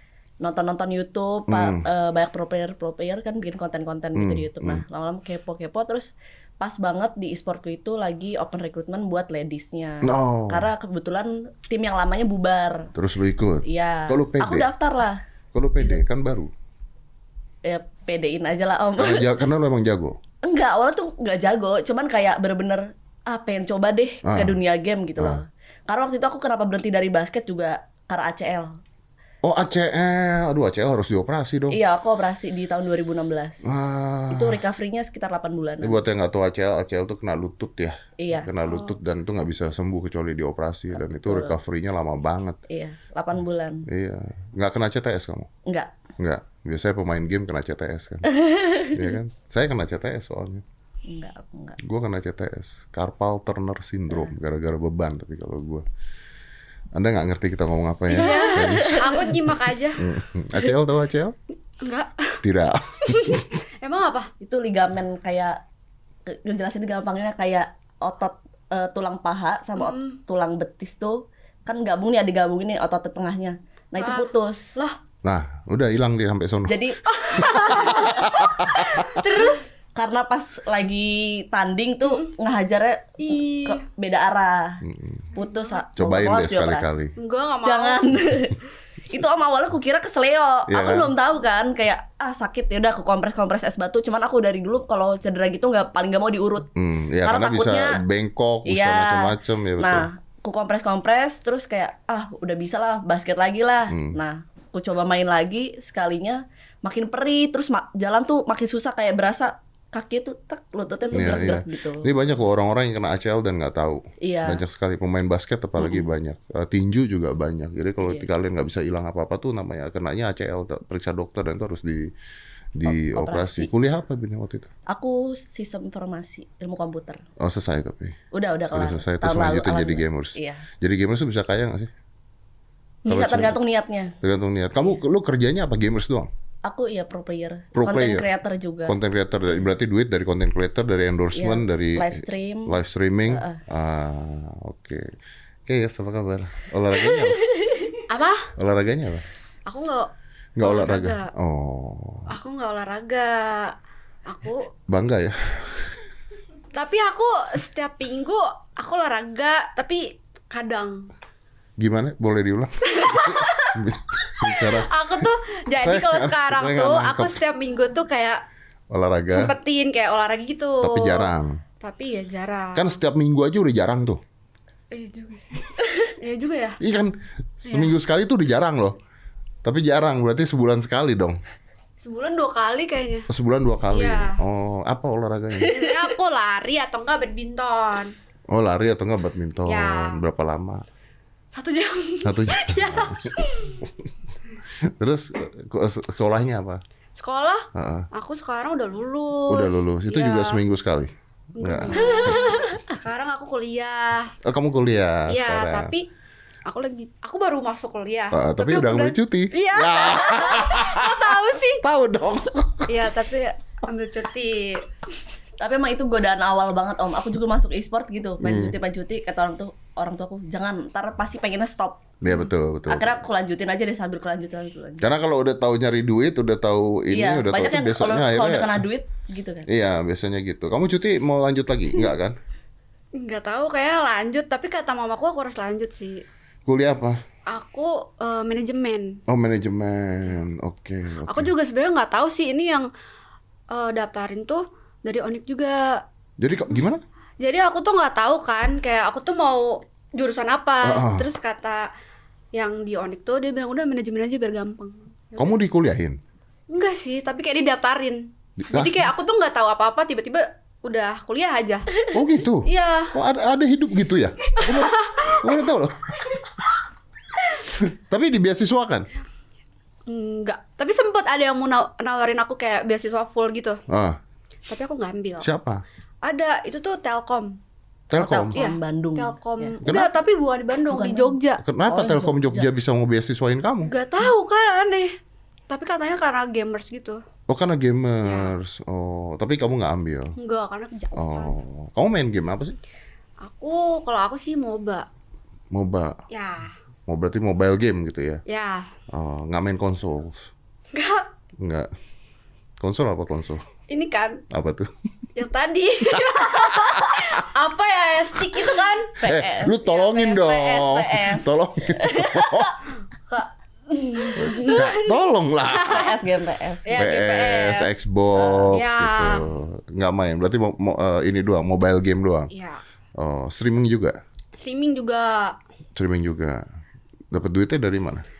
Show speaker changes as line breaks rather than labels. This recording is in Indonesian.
nonton-nonton YouTube, pa- eh, banyak pro player pro player kan bikin konten-konten gitu di YouTube. Nah, lama-lama kepo-kepo terus pas banget di e-sportku itu lagi open recruitment buat ladiesnya.
No.
Karena kebetulan tim yang lamanya bubar.
Terus lu ikut.
Iya.
Kok lu pede?
Aku daftar lah.
Kalau pede kan baru.
Ya pedein aja lah om.
Karena, ja- karena lu emang jago.
Enggak, awalnya tuh nggak jago, cuman kayak bener-bener ah pengen coba deh
Ah.
ke dunia game gitu loh. Karena waktu itu aku kenapa berhenti dari basket juga karena ACL.
Oh ACL, aduh ACL harus dioperasi dong.
Iya, aku operasi di tahun 2016.
Ah.
Itu recovery-nya sekitar 8 bulan.
Ini buat yang nggak tahu ACL, ACL tuh kena lutut ya.
Iya,
Kena lutut dan itu nggak bisa sembuh kecuali dioperasi dan itu recovery-nya lama banget.
iya, 8 bulan.
Iya, nggak kena CTS kamu?
Enggak.
Nggak. Biasanya pemain game kena CTS kan. Iya kan? Saya kena CTS soalnya.
Enggak, aku enggak.
Gue kena CTS, carpal tunnel syndrome, gara-gara beban. Tapi kalau gue, Anda nggak ngerti kita ngomong apa ya?
Aku nyimak aja.
Hmm. ACL tahu ACL?
Enggak.
Tidak.
Emang apa?
Itu ligamen kayak ngejelasin gampangnya kayak otot eh, tulang paha sama ot- tulang betis tuh kan gabung nih ada gabungin nih otot tengahnya. Nah, itu
Ah.
putus.
Lah,
Nah, udah hilang dia sampai sono.
Jadi
terus
karena pas lagi tanding tuh ngehajarnya
Ih.
ke beda arah. Putus. ah.
Cobain deh sekali-kali.
enggak enggak mau.
Jangan. itu om awalnya aku kira kesleo.
Iya
aku
kan?
belum tahu kan kayak ah sakit ya udah aku kompres-kompres es batu. Cuman aku dari dulu kalau cedera gitu nggak paling nggak mau diurut.
Hmm, ya
Karena
karena, bisa
takutnya-
bengkok, bisa
Iya.
macam-macam ya betul.
Nah, aku kompres-kompres terus kayak ah udah bisa lah basket lagi lah.
Hmm.
Nah, aku coba main lagi sekalinya makin perih terus ma- jalan tuh makin susah kayak berasa kaki tuh tak lututnya tuh gerak-gerak
iya.
gitu.
Ini banyak loh orang-orang yang kena ACL dan nggak tahu.
Iya.
Banyak sekali pemain basket apalagi banyak. Eh, tinju juga banyak. Jadi kalau
Iya.
kalian nggak bisa hilang apa-apa tuh namanya kenanya ACL periksa dokter dan itu harus di di
O-
operasi.
operasi.
Kuliah apa Bin waktu itu?
Aku sistem informasi ilmu komputer.
Oh selesai tapi.
Udah udah kelar.
Udah selesai terus lanjutin jadi gamers.
Iya.
Jadi gamers tuh bisa kaya nggak sih?
Bisa tergantung niatnya.
Tergantung niat. Kamu lu kerjanya apa gamers doang?
Aku iya pro player,
Pro
content
player.
creator juga.
Content creator dari berarti duit dari content creator, dari endorsement,
Iya,
dari
live stream.
live streaming. Ah, oke. Oke, ya apa kabar? Olahraganya apa?
Apa?
Olahraganya apa?
Aku enggak
Nggak olahraga.
Olahraga.
Oh,
aku enggak olahraga. Aku
bangga ya.
tapi aku setiap minggu aku olahraga, tapi kadang
Gimana? Boleh diulang? Bicara
Aku tuh jadi kalau sekarang tuh aku setiap minggu tuh kayak
olahraga,
sempetin kayak olahraga gitu.
tapi jarang.
Tapi ya jarang.
Kan setiap minggu aja udah jarang tuh.
Iya juga sih. Iya juga ya.
Iya kan seminggu sekali tuh udah jarang loh. Tapi jarang berarti sebulan sekali dong.
Sebulan dua kali kayaknya.
Sebulan dua kali.
Iya.
Oh, apa olahraganya?
Aku lari atau enggak badminton.
Oh, lari atau enggak badminton?
Ya.
Berapa lama?
Satu jam.
Satu jam.
Ya.
Terus ke- sekolahnya apa?
Sekolah?
Heeh.
Aku sekarang udah lulus.
Udah lulus. Itu
Iya.
juga seminggu sekali. Enggak.
Sekarang aku kuliah.
Oh, kamu kuliah
Iya,
sekarang.
tapi aku lagi aku baru masuk kuliah.
Ah, tapi, udah ambil cuti.
Iya.
Ya,
Kok tahu sih?
tahu dong.
Iya, tapi ambil cuti.
Tapi emang itu godaan awal banget om. Aku juga masuk e-sport gitu, main
Hmm.
cuti main cuti. Kata orang tuh orang tua aku jangan, ntar pasti pengennya stop.
Iya betul, betul.
Akhirnya aku lanjutin aja deh sambil kelanjutan kelanjutan.
Karena kalau udah tahu nyari duit, udah tahu ini,
Iya,
udah tahu
banyak
itu
yang
biasanya
kalau kalau
akhirnya
udah kena duit gitu kan.
Iya, biasanya gitu. Kamu cuti mau lanjut lagi? Enggak kan?
Nggak tahu kayak lanjut, tapi kata mamaku aku harus lanjut sih.
Kuliah apa?
Aku eh, manajemen.
Oh, manajemen. Oke, oke.
Aku juga sebenarnya nggak tahu sih ini yang eh, daftarin tuh dari Onik juga.
Jadi gimana?
Jadi aku tuh nggak tahu kan, kayak aku tuh mau jurusan apa.
Ah, ah.
Terus kata yang di Onik tuh dia bilang udah manajemen aja biar gampang.
Kamu dikuliahin?
Enggak sih, tapi kayak didaftarin.
Di-
Jadi kayak aku tuh nggak tahu apa-apa, tiba-tiba udah kuliah aja.
Oh gitu.
Iya.
Oh, ada, ada hidup gitu ya? Baru tahu loh. Tapi di beasiswa kan?
Enggak. Tapi sempet ada yang mau naw- nawarin aku kayak beasiswa full gitu.
Ah,
Tapi aku nggak ambil.
siapa?
Ada, itu tuh Telkom.
Telkom.
Telkom
Iya,
Bandung.
Telkom.
Ya.
Enggak, tapi bukan di Bandung,
Bukan
di. Jogja.
Kenapa
Oh,
Telkom
Jogja.
Jogja bisa mau beasiswain kamu?
Gak tahu kan aneh. Tapi katanya karena gamers gitu.
Oh karena gamers. Oh, tapi kamu nggak ambil.
Enggak, karena kejauhan.
Oh, kamu main game apa sih?
Aku kalau aku sih MOBA.
MOBA.
Ya,
Mau berarti mobile game gitu ya?
ya.
Oh, nggak main konsol?
Enggak.
Nggak. Konsol apa konsol?
Ini kan
Apa tuh?
yang tadi. Apa ya stick itu kan?
eh,
PS,
lu tolongin
PS,
dong.
PS.
Tolongin.
Kak.
Nggak, tolong lah.
PS game PS.
Ya,
PS, Xbox
Ya.
gitu. Nggak main. Berarti mo- mo- eh, ini doang, mobile game doang.
Iya.
Oh, streaming juga.
Streaming juga.
Streaming juga. Dapat duitnya dari mana?